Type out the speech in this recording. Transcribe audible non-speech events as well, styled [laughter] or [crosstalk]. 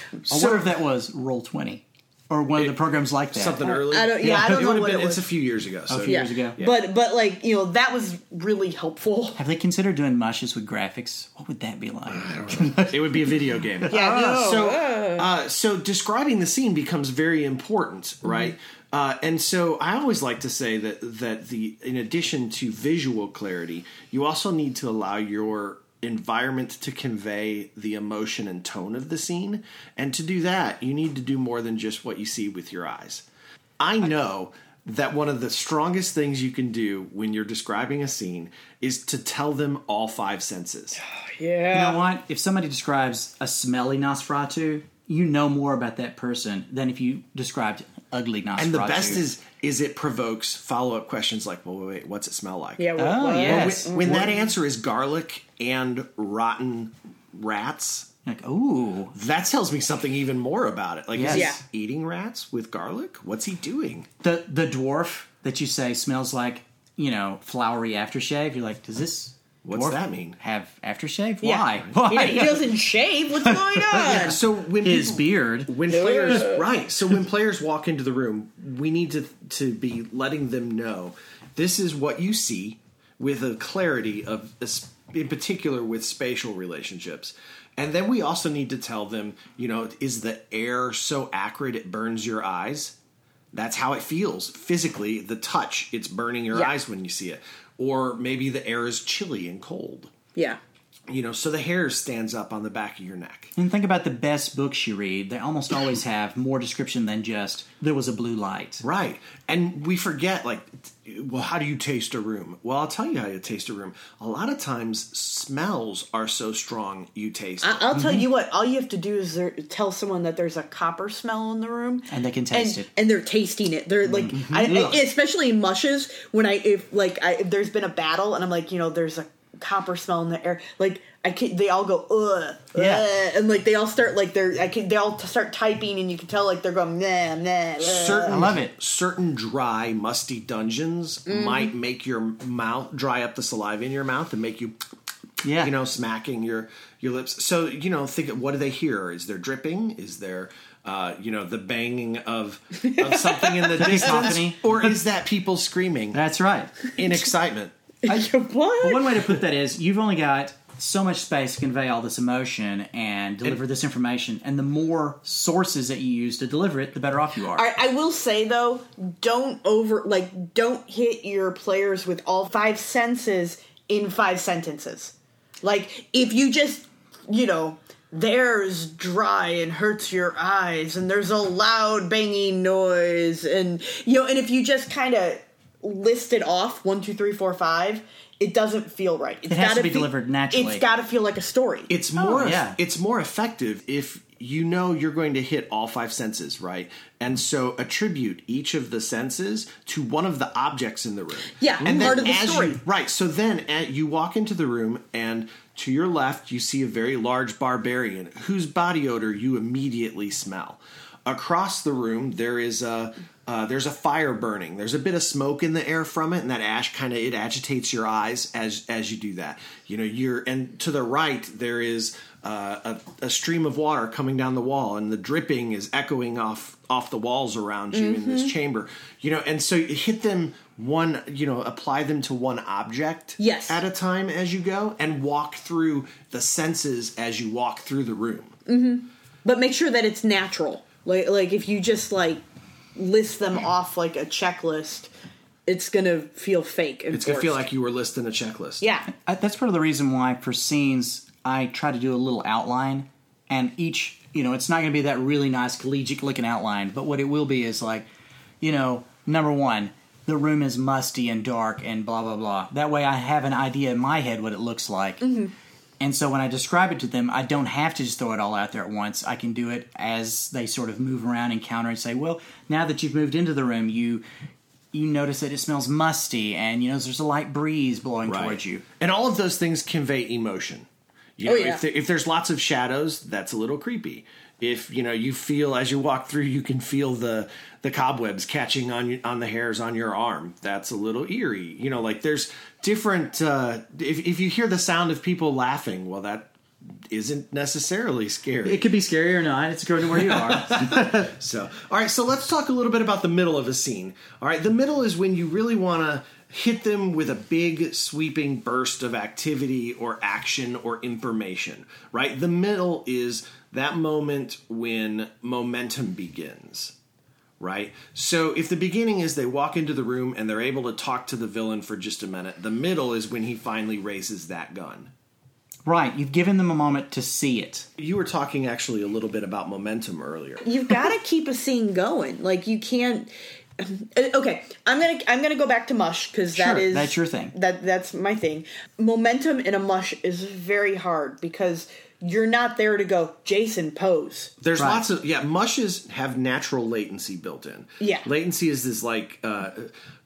wonder if that was Roll20 or one of the programs like that. something early. I don't. Yeah, Yeah. I don't It know would've what been- it It's was. a few years ago. so few yeah. years ago. Yeah. But but like you know that was really helpful. [laughs] Have they considered doing mushes with graphics? What would that be like? [laughs] it would be a video game. Ah, Yeah. no. so uh, so describing the scene becomes very important right uh, and so i always like to say that that the in addition to visual clarity you also need to allow your environment to convey the emotion and tone of the scene and to do that you need to do more than just what you see with your eyes I know that one of the strongest things you can do when you're describing a scene is to tell them all five senses. yeah. You know what? If somebody describes a smelly Nosferatu, you know more about that person than if you described ugly Nosferatu. And the best is is it provokes follow up questions like, "Well, wait, wait, what's it smell like?" yeah. Oh, well, When- yes. When, that answer is garlic and rotten rats, like, ooh, that tells me something even more about it. Like, Yes. is he Yeah. eating rats with garlic? What's he doing? the the dwarf that you say smells like you know flowery aftershave. You're like, does this What's dwarf that mean? have aftershave? Yeah. Why? He, Why? he doesn't shave. What's going on? So when [laughs] His people- beard. when players right so when players walk into the room we need to to be letting them know this is what you see with a clarity of in particular with spatial relationships and then we also need to tell them you know is the air so acrid it burns your eyes that's how it feels physically the touch it's burning your Yeah. eyes when you see it or maybe the air is chilly and cold Yeah. you know so the hair stands up on the back of your neck And think about the best books you read. They almost always have more description than just there was a blue light. Right. And we forget, like, t- well, how do you taste a room? Well, I'll tell you how you taste a room. A lot of times, smells are so strong you taste. I- I'll Mm-hmm. tell you what. All you have to do is there, tell someone that there's a copper smell in the room, And they can taste and, it. and they're tasting it. They're like, I, I- especially in mushes, when I if like I, if there's been a battle, and I'm like, you know, there's a copper smell in the air. Like I can, they all go ugh, Yeah. ugh," and like they all start like they're I can, they all start typing, and you can tell like they're going nah nah. [laughs] nah. certain, I love it. Certain dry, musty dungeons might make your mouth dry up the saliva in your mouth and make you, Yeah, you know, smacking your your lips. So you know, think of what do they hear? Is there dripping? Is there uh, you know the banging of, [laughs] of something in the distance, cacophony. or is that people screaming that's right. in excitement? what? One way to put that is you've only got so much space to convey all this emotion and deliver this information, and the more sources that you use to deliver it, the better off you are. I, I will say though, don't over like don't hit your players with all five senses in five sentences. Like if you just you know there's dry and hurts your eyes and there's a loud banging noise and you know and if you just kind of list it off one two three four five it doesn't feel right It's It has to gotta be delivered naturally. it's got to feel like a story it's more yeah. it's more effective if you know you're going to hit all five senses right and so attribute each of the senses to one of the objects in the room Yeah, and part then of the as story. uh, you- right so then at, you walk into the room and To your left, you see a very large barbarian whose body odor you immediately smell. Across the room, there is a uh, there's a fire burning. There's a bit of smoke in the air from it, and that ash kind of it agitates your eyes as as you do that. You know, you're and to the right there is uh, a, a stream of water coming down the wall, and the dripping is echoing off off the walls around you in Mm-hmm. this chamber. You know, and so you hit them one. You know, apply them to one object Yes. at a time as you go, and walk through the senses as you walk through the room. but make sure that it's natural. Like like if you just like list them off like a checklist, it's gonna feel fake. And It's gonna feel forced. like you were listing a checklist. yeah, I, that's part of the reason why for scenes I try to do a little outline, and each you know it's not going to be that really nice collegiate looking outline, but what it will be is like, you know, number one, the room is musty and dark and blah blah blah. That way I have an idea in my head what it looks like. And so when I describe it to them, I don't have to just throw it all out there at once. I can do it as they sort of move around and counter and say, "Well, now that you've moved into the room, you you notice that it smells musty, and you know there's a light breeze blowing towards you." And all of those things convey emotion. You know, Oh, yeah. if, there, if there's lots of shadows, that's a little creepy. If you know you feel as you walk through, you can feel the the cobwebs catching on you, on the hairs on your arm. That's a little eerie. You know, like there's different. Uh, if if you hear the sound of people laughing, well, that isn't necessarily scary. It could be scary or not. It's according to where you are. So, all right, so let's talk a little bit about the middle of a scene. All right, the middle is when you really want to hit them with a big sweeping burst of activity or action or information, right? The middle is that moment when momentum begins. Right? So if the beginning is they walk into the room and they're able to talk to the villain for just a minute, the middle is when he finally raises that gun. [laughs] right. You've given them a moment to see it. You were talking actually a little bit about momentum earlier. you've got to keep a scene going. Like you can't. uh, Okay, I'm gonna I'm gonna go back to mush because Sure, that is that's your thing. That that's my thing. Momentum in a mush is very hard because you're not there to go. Jason pose. There's Right. lots of yeah. Mushes have natural latency built in. Yeah. latency is this like uh,